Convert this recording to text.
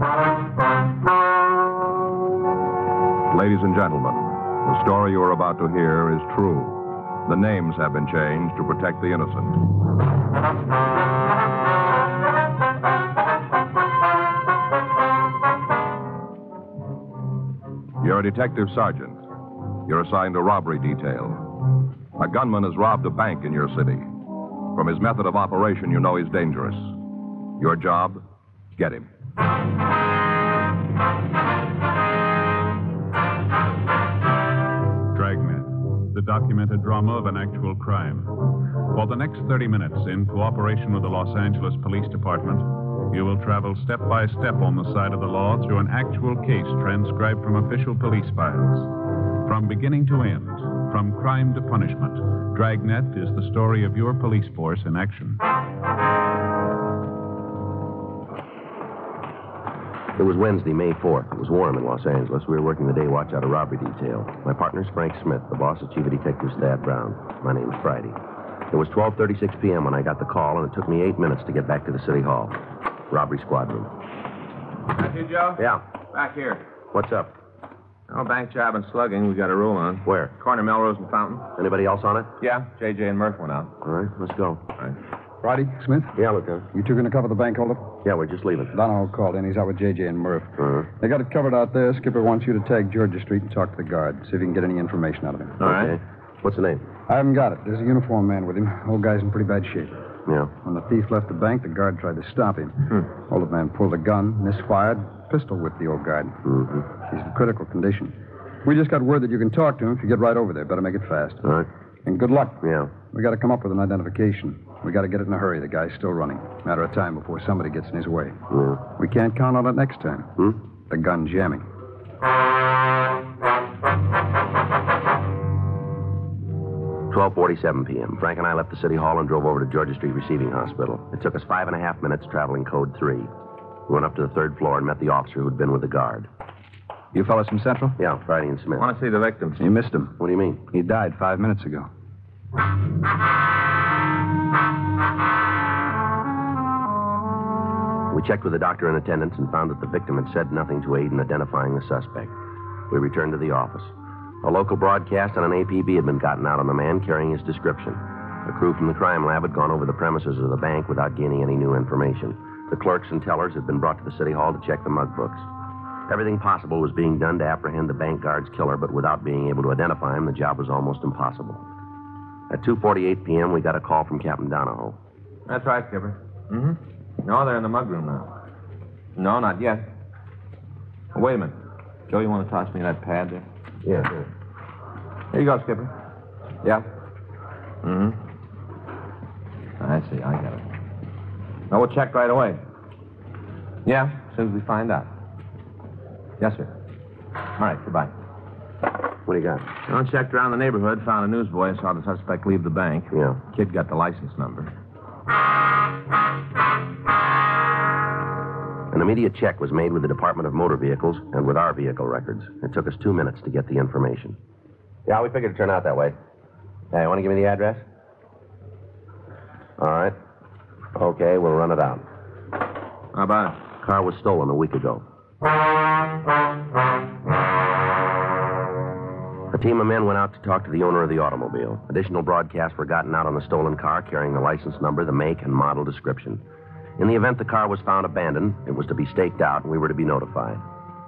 Ladies and gentlemen, the story you are about to hear is true. The names have been changed to protect the innocent. You're a detective sergeant. You're assigned to robbery detail. A gunman has robbed a bank in your city. From his method of operation, you know he's dangerous. Your job? Get him. Dragnet, the documented drama of an actual crime. For the next 30 minutes, in cooperation with the Los Angeles Police Department, you will travel step by step on the side of the law through an actual case transcribed from official police files. From beginning to end, from crime to punishment, Dragnet is the story of your police force in action. It was Wednesday, May 4th. It was warm in Los Angeles. We were working the day watch out of robbery detail. My partner's Frank Smith. The boss is Chief of Detectives Thad Brown. My name's Friday. It was 12.36 p.m. when I got the call, and it took me eight minutes to get back to the city hall. Robbery squad room. That's you, Joe? Yeah. Back here. What's up? Oh, bank job and slugging. We got a roll on. Where? Corner Melrose and Fountain. Anybody else on it? Yeah, J.J. and Murph went out. All right, let's go. Friday, Smith, Yeah, Lieutenant. you two gonna cover the bank holdup? Yeah, we're just leaving. Donahoe called in. He's out with J.J. and Murph. Uh-huh. They got it covered out there. Skipper wants you to tag Georgia Street and talk to the guard. See if you can get any information out of him. All right. Okay. What's the name? I haven't got it. There's a uniformed man with him. Old guy's in pretty bad shape. Yeah. When the thief left the bank, the guard tried to stop him. Old man pulled a gun, misfired, pistol whipped the old guard. He's in critical condition. We just got word that you can talk to him if you get right over there. Better make it fast. All right. And good luck. Yeah. We got to come up with an identification. We got to get it in a hurry. The guy's still running. Matter of time before somebody gets in his way. Yeah. We can't count on it next time. Hmm? The gun jamming. Twelve forty-seven p.m. Frank and I left the city hall and drove over to Georgia Street Receiving Hospital. It took us five and a half minutes traveling code three. We went up to the third floor and met the officer who'd been with the guard. You fellas from Central? Yeah, Friday and Smith. Want to see the victims? You missed him. What do you mean? He died five minutes ago. We checked with the doctor in attendance and found that the victim had said nothing to aid in identifying the suspect. We returned to the office. A local broadcast and an APB had been gotten out on the man carrying his description. A crew from the crime lab had gone over the premises of the bank without gaining any new information. The clerks and tellers had been brought to the city hall to check the mug books. Everything possible was being done to apprehend the bank guard's killer, but without being able to identify him, the job was almost impossible. At 2:48 p.m., we got a call from Captain Donahoe. That's right, Skipper. Mm-hmm. No, they're in the mug room now. No, not yet. Oh, wait a minute. Joe, you want to toss me that pad there? Yeah. Here you go, Skipper. Yeah. Mm-hmm. I see. I got it. Now we'll check right away. Yeah, as soon as we find out. Yes, sir. All right, goodbye. What do you got? Well, checked around the neighborhood, found a newsboy, saw the suspect leave the bank. Yeah. Kid got the license number. An immediate check was made with the Department of Motor Vehicles and with our vehicle records. It took us two minutes to get the information. Yeah, we figured it'd turn out that way. Hey, want to give me the address? All right. Okay, we'll run it out. How about it? Ah, Car was stolen a week ago. A team of men went out to talk to the owner of the automobile. Additional broadcasts were gotten out on the stolen car carrying the license number, the make, and model description. In the event the car was found abandoned, it was to be staked out and we were to be notified.